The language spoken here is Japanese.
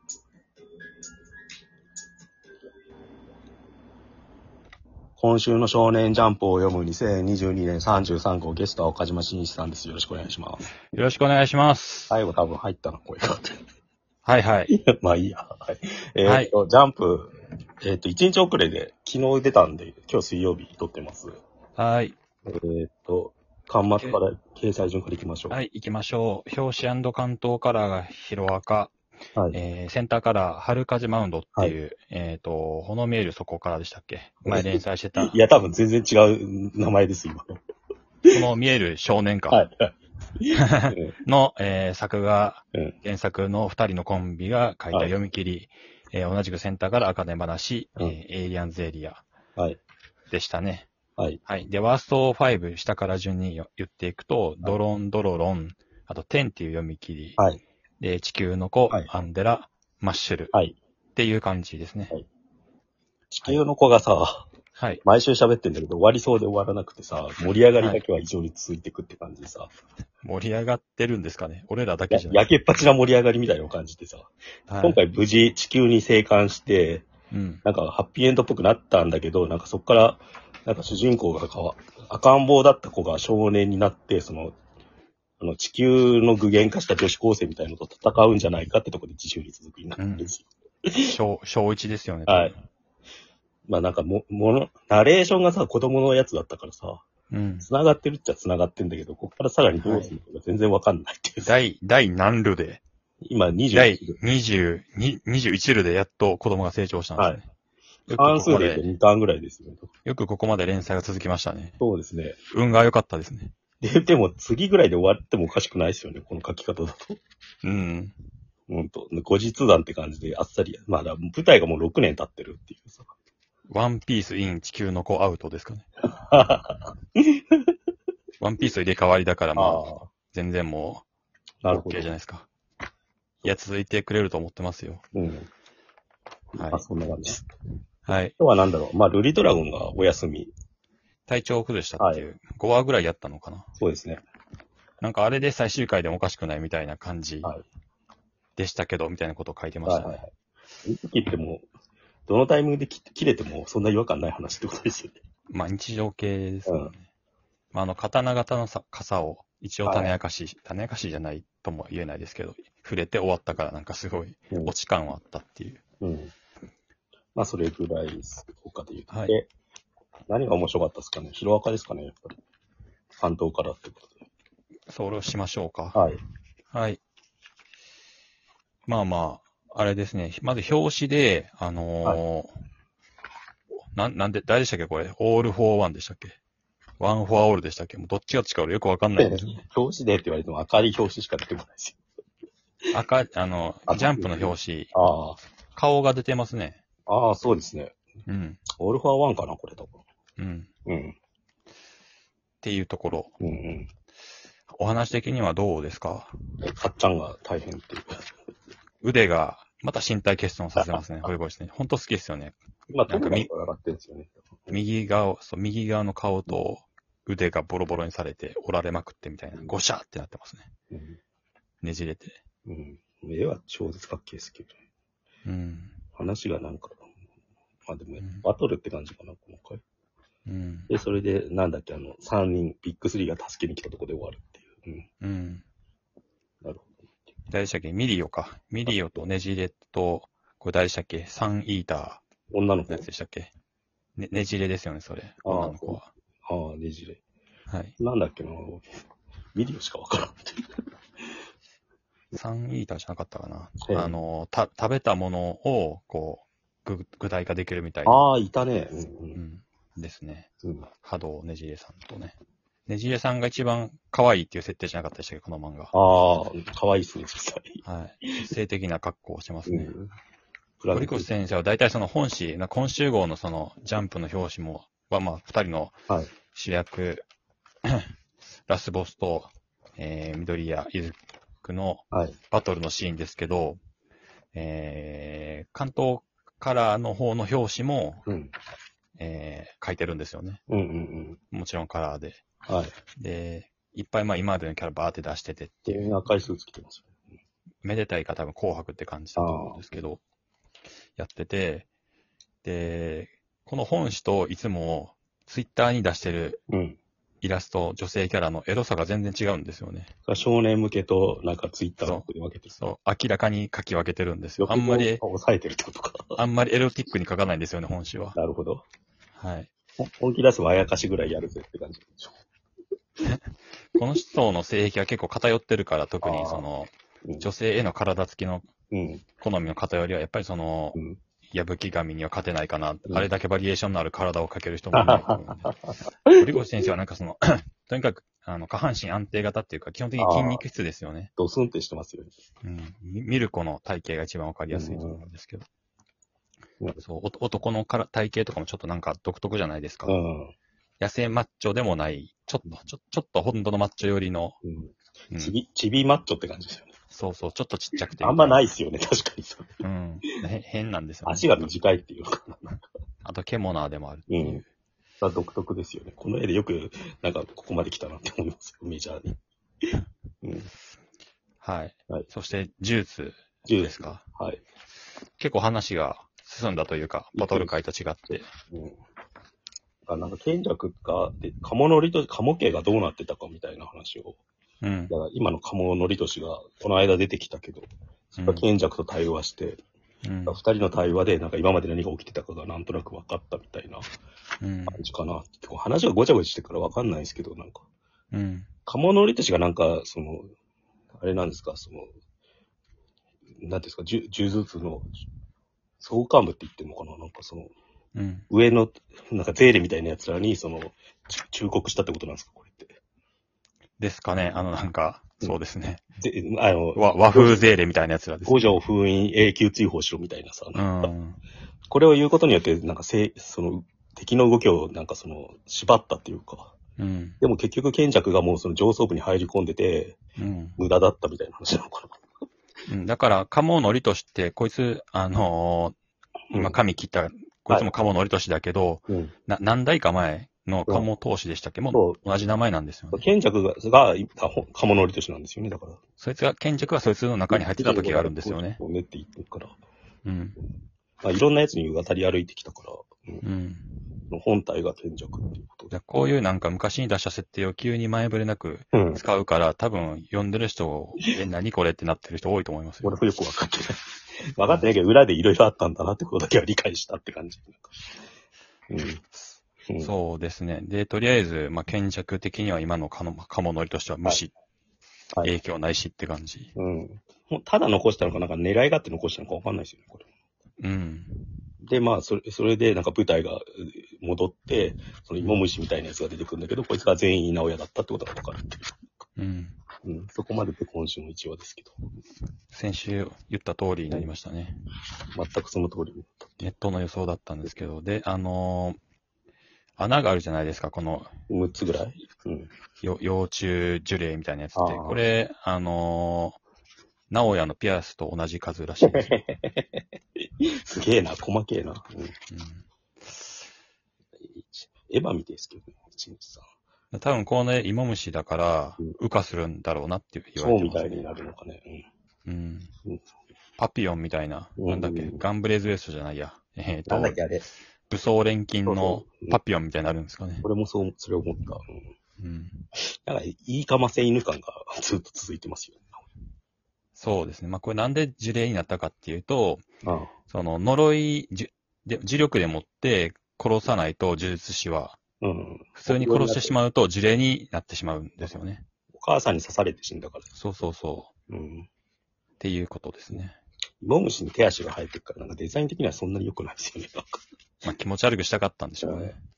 今週の少年ジャンプを読む2022年33号ゲストは岡島真司さんです。よろしくお願いします。よろしくお願いします。最後多分入ったな、声が。はいはい。 まあいいや。はい。えーっと、ジャンプ、えーっと、1日遅れで昨日出たんで、今日水曜日撮ってます。はい。えーっと、端末から掲載順からいきましょう。はい、行きましょう。表紙関東カラーがヒロアカ、はい。えー、センターカラー、春風マウンドっていう、えっ、と、ほの見えるそこからでしたっけ前連載してたい、や、多分全然違う名前です、今。この見える少年か。 はい。の、えー作画うん、原作の二人のコンビが書いた読み切り、えー同じくセンターから赤根話、えーうんエイリアンズエリアはい。でしたね。はい。はい。で、ワースト5、下から順によ言っていくと、ドロン、ドロロン、あと、テンっていう読み切り、はい。で、地球の子、はいアンデラ、マッシュルはい。っていう感じですね。地球の子がさ、はい。毎週喋ってんだけど、終わりそうで終わらなくてさ、盛り上がりだけは異常に続いてくって感じでさ、盛り上がってるんですかね俺らだけやじゃな焼い。けっぱちな盛り上がりみたいなのを感じてさ、はい今回無事地球に生還して、うん。なんかハッピーエンドっぽくなったんだけど、なんかそこから、なんか主人公がかわ、赤ん坊だった子が少年になって、その、あの地球の具現化した女子高生みたいなのと戦うんじゃないかってとこで自習に続くになってるし、小、小一ですよね。はい。まあなんかも、もの、ナレーションがさ、子供のやつだったからさ、うん。繋がってるっちゃ繋がってんだけど、ここからさらにどうするのか全然わかんないっていう。第、第何ルで今20。第20 21ルでやっと子供が成長したんですね。よく関こ数こでで、言うと2ターンぐらいですよね。よくここまで連載が続きましたね。そうですね。運が良かったですね。で、でも次ぐらいで終わってもおかしくないですよね。この書き方だと。うん。うんと、後日談って感じであっさり。まあ、だから舞台がもう6年経ってるっていう さ。ワンピースイン地球の子アウトですかね。ワンピース入れ替わりだ から、まあ、あ、全然もう、なるほ OK じゃ。どないですか。いや、続いてくれると思ってますよ。うん。はいあ、。そんな感じです。はい。今日はなんだろう。まあ、ルリドラゴンがお休み。体調を崩したっていう、5話ぐらいやったのかな。そうですね。なんかあれで最終回でもおかしくないみたいな感じはいでしたけど、みたいなことを書いてましはいたはいね。はい。いつ切っても、どのタイミングで切切れてもそんな違和感ない話ってことですよね。まあ、日常系ですからねう。まあ、あの、刀型のさ傘を一応種明かし、種明かしじゃないとも言えないですけど、触れて終わったからなんかすごいうん落ち感はあったっていう。うん。まあ、それぐらいです。他で言うと。はいで、何が面白かったですかねヒロアカですかねやっぱり。関東からってことで。それをしましょうか。はい。はい。まあまあ、あれですね。まず表紙で、あのーなん、なんで、誰でしたっけこれ。オール・フォー・ワンでしたっけワン・フォー・オールでしたっけもうどっちが違うかよくわかんないんですよ。表紙でって言われても明るい表紙しか出てこないし。赤、あのあ、ジャンプの表紙、ああ。顔が出てますね。ああ、そうですね。うん。オールファーワンかな、これ多分。うん。っうん。ていうところ。うんうん。お話的にはどうですかかっちゃんが大変っていう。腕が、また身体欠損させます ね。堀越ね。ほんと好きですよね。今、なトんムかがみ上がってるんですよね。右側、そう、右側の顔と腕がボロボロにされて、折られまくってみたいな、ゴシャーってなってますね。うん。ねじれて。うん。絵は超絶かっけえですけど。うん。話がなんか、まあでもうん、バトルって感じかな、今回。うん。で、それで、なんだっけ、あの、3人、ビッグ3が助けに来たとこで終わるっていう。うん。うん。なるほ誰でしたっけミリオか。ミリオとねじれと、これ誰でしたっけサンイータど。女のーの子。やつでしたっけね、ねじれですよね、それ。あー女の子は。ああ、ねじれ。はい。なんだっけな、ミリオしかわからん。サンイーターじゃなかったかな。ええあの、た、食べたものを、こう、具具体化できるみたいな。ああ、いたね。ううんん。ですね。うん。うん波動ねじれさんとね。ねじれさんが一番可愛いっていう設定じゃなかったでしたっけ、この漫画。ああ、かわいいですね、実際。はい。性的な格好をしてますうね。ん。プラ堀越先生は大体その本誌、な今週号のそのジャンプの表紙も、はまあ、二人のはい主役、 ラスボスと、えー、緑谷ゆずくのはい。バトルのシーンですけど、えー、関東カラーの方の表紙も、うん。えー、書いてるんですよね。うんうんもちろんカラーで。うん。はい。で、いっぱいまあ今までのキャラバーって出しててっていう、で、赤いスーツ着てますよ。めでたいか多分紅白って感じだと思うんですけど、やってて、で、この本誌といつもツイッターに出してるうん。イラスト、女性キャラのエロさが全然違うんですよね。少年向けと、なんかツイッターの分けてる。そう、明らかに書き分けてるんですよ。あんまり、抑えてるってことか。 あんまりエロティックに書かないんですよね、本誌は。なるほど。はい。ほ本気出せばあやかしぐらいやるぜって感じでしょ。この人の性癖は結構偏ってるから、特にその、うん女性への体つきのうん。好みの偏りは、やっぱりそのう、ん。矢吹神には勝てないかな、うんあれだけバリエーションのある体をかける人も いないと思うんで。堀越先生はなんかその、 とにかく、あの、下半身安定型っていうか、基本的に筋肉質ですよね。ドスンってしてますよね。うん。ミミルコの体型が一番わかりやすいと思うんですけど。うんうんそう、おと男のから体型とかもちょっとなんか独特じゃないですか。うん。野生マッチョでもない、ちょっと、ちょちょっと本当のマッチョ寄りの、うん。うんちび、ちびマッチョって感じですよね。そうそう、ちょっとちっちゃくて。。あんまないいっすよね、確かにそう。うん。へ変なんですよ、ね。足が短いっていうか。あと、ケモナーでもある。うん。さ独特ですよね。この絵でよく、なんか、ここまで来たなって思いますよ、メジャーに。うん。はい。はいそして、ジュース10です。か。はい。結構話が進んだというか、バトル会と違って。うん。だからなんか、賢者が、で、鴨のりと、鴨家がどうなってたかみたいな話を。うん。だから、今の鴨のりとしが、この間出てきたけど、それが賢者と対話して、うん二、。人の対話で、なんか今まで何が起きてたかがなんとなく分かったみたいなうん。感じかな。結構話がごちゃごちゃしてるから分かんないんですけど、なんか。うん。鴨のりとしがなんか、その、あれなんですか、その、なんていうんですか、柔柔術の、総幹部って言ってんのかななんかその、うん。上の、なんか税理みたいな奴らに、その、ち忠告したってことなんですか、これって。ですかね。あの、なんか、そうですね。で、あの、わ和風ゼーレみたいなやつらです五。条封印永久追放しろみたいなさ、うん。これを言うことによって、なんかせい、その、敵の動きをなんかその、縛ったっていうか、うん。でも結局賢者がもうその上層部に入り込んでて、うん。無駄だったみたいな話なのかうんだから、鴨のりとして、こいつ、あのーな。今、髪切った、こいつも鴨のりとしだけど、うん。な何代か前の鴨投資でしたっけそもうう同じ名前なんですよね。賢者が、が、か鴨のりとしなんですよね、だから。そいつが、賢着はそいつの中に入ってた時があるんですよね。そうねって言ってるから。うん。まあ、いろんなやつに渡り歩いてきたから、うんうん。の本体が賢者っていうことじで。ゃあこういうなんか昔に出した設定を急に前触れなくうん。使うから、多分読んでる人、え、何これってなってる人多いと思いますよ。俺もよくわかってない。分かってないけど、裏でいろいろあったんだなってことだけは理解したって感じ。うん。うん、そうですね。で、とりあえず、まあ、賢着的には今のカモカモノリとしては無視、はいはい影響ないしって感じ。う。うん。もうただ残したのか、なんか狙いがあって残したのかわかんないですよね、これ。うん。で、まあ、それ、それで、なんか舞台がう戻って、その芋虫みたいなやつが出てくるんだけど、こいつが全員稲親だったってことがわかるっていうん。う。うん。そこまでで今週の一話ですけど、先週言った通りになりましたね。全くその通り。ネットの予想だったんですけど、で、あのー穴があるじゃないですか、この6つぐらいうん。よ幼虫樹齢みたいなやつって。あーこれ、あのー、直哉のピアスと同じ数らしい です。すげえな、細けえな。うん。エヴァみてえですけどね、1、2、3。うん、多分このね、芋虫だからうん、羽化するんだろうなって言わそうれてみまたすいにね。なるのかね。うん。うんうん。パピオンみたいな、うんなんだっけ、ガンブレーズウエストじゃないや。えっ、なんだっと、け、あれ。武装錬金のそうそうパピオンみたいになるんですかね。俺もそう、それ思った。ううん。ん、なんか、いいかませ犬感が ずっと続いてますよね。そうですね。まあこれなんで樹齢になったかっていうと、ああ。その呪い、じゅで呪力でもって殺さないと呪術師は、うん。普通に殺してしまうと呪霊になってしまうんですよね。お母さんに刺されて死んだから。そうそうそう。うん。っていうことですね。芋虫に手足が生えてるから、なんかデザイン的にはそんなに良くないですよね。なんかまあ気持ち悪くしたかったんでしょうね。